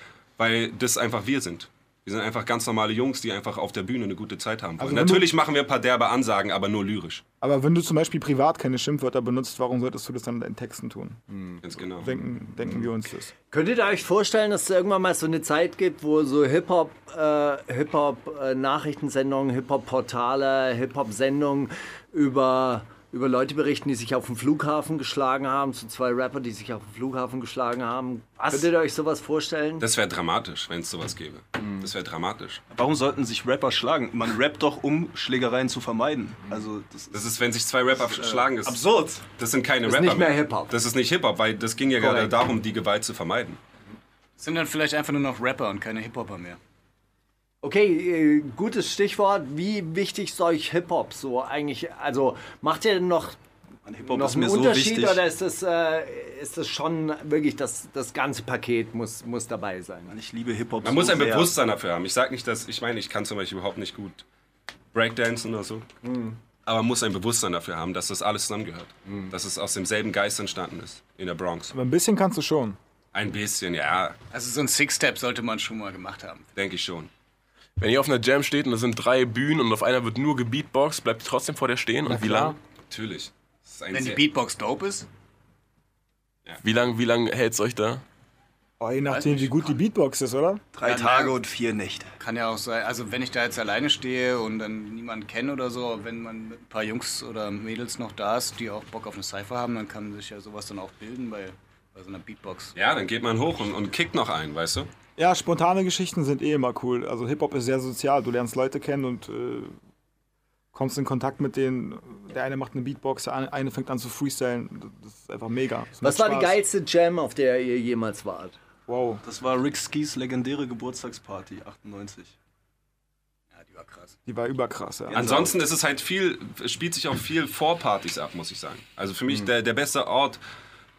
weil das einfach wir sind. Wir sind einfach ganz normale Jungs, die einfach auf der Bühne eine gute Zeit haben wollen. Also wenn du- Natürlich machen wir ein paar derbe Ansagen, aber nur lyrisch. Aber wenn du zum Beispiel privat keine Schimpfwörter benutzt, warum solltest du das dann in deinen Texten tun? Ganz genau. Denken, denken wir uns das. Könntet ihr euch vorstellen, dass es irgendwann mal so eine Zeit gibt, wo so Hip-Hop, äh, Hip-Hop-Nachrichtensendungen, Hip-Hop-Portale, Hip-Hop-Sendungen über, über Leute berichten, die sich auf dem Flughafen geschlagen haben, so zwei Rapper, die sich auf dem Flughafen geschlagen haben. Könntet ihr euch sowas vorstellen? Das wäre dramatisch, wenn es sowas gäbe. Das wäre dramatisch. Warum sollten sich Rapper schlagen? Man rappt doch, um Schlägereien zu vermeiden. Also, das ist Das ist, wenn sich zwei Rapper schlagen, ist, absurd. das sind keine ist Rapper nicht mehr Hip-Hop. Das ist nicht Hip-Hop, weil das ging ja gerade Korrekt. darum, die Gewalt zu vermeiden. Sind dann vielleicht einfach nur noch Rapper und keine Hip-Hopper mehr. Okay, äh, gutes Stichwort. Wie wichtig ist euch Hip-Hop so eigentlich? Also macht ihr denn noch Mann, Hip-Hop noch ist mir einen so Unterschied wichtig. oder ist das, äh, ist das schon wirklich das, das ganze Paket muss, muss dabei sein? Ich liebe Hip-Hop. Man so muss ein sehr. Bewusstsein dafür haben. Ich sag nicht, dass ich meine, ich kann zum Beispiel überhaupt nicht gut Breakdancen oder so. Aber man muss ein Bewusstsein dafür haben, dass das alles zusammengehört. Dass es aus demselben Geist entstanden ist in der Bronx. Aber ein bisschen kannst du schon. Ein bisschen, ja, Also so ein Six-Step sollte man schon mal gemacht haben. denke ich schon. Wenn ihr auf einer Jam steht und da sind drei Bühnen und auf einer wird nur gebeatboxt, bleibt ihr trotzdem vor der stehen? Und wie lang, Natürlich. Das ist ein Wenn die sehr- Beatbox dope ist, wie lang, wie lang hält's euch da? Oh, je nachdem, wie gut die Beatbox ist, oder? Drei Tage und vier Nächte. kann ja auch sein. Also wenn ich da jetzt alleine stehe und dann niemanden kenne oder so, wenn man mit ein paar Jungs oder Mädels noch da ist, die auch Bock auf eine Cypher haben, dann kann sich ja sowas dann auch bilden bei, bei so einer Beatbox. Ja, dann geht man hoch und, und kickt noch einen, weißt du? Ja, spontane Geschichten sind eh immer cool. Also Hip-Hop ist sehr sozial. Du lernst Leute kennen und äh, kommst in Kontakt mit denen. Der eine macht eine Beatbox, der eine fängt an zu freestylen. Das ist einfach mega. Das Was macht war die Spaß. geilste Jam, auf der ihr jemals wart? Wow. Das war Rick Skis legendäre Geburtstagsparty, 98. Ja, die war krass. Die war überkrass, ja. Ansonsten ist es halt viel, es spielt sich auch viel vor Partys ab, muss ich sagen. Also für mich der, der beste Ort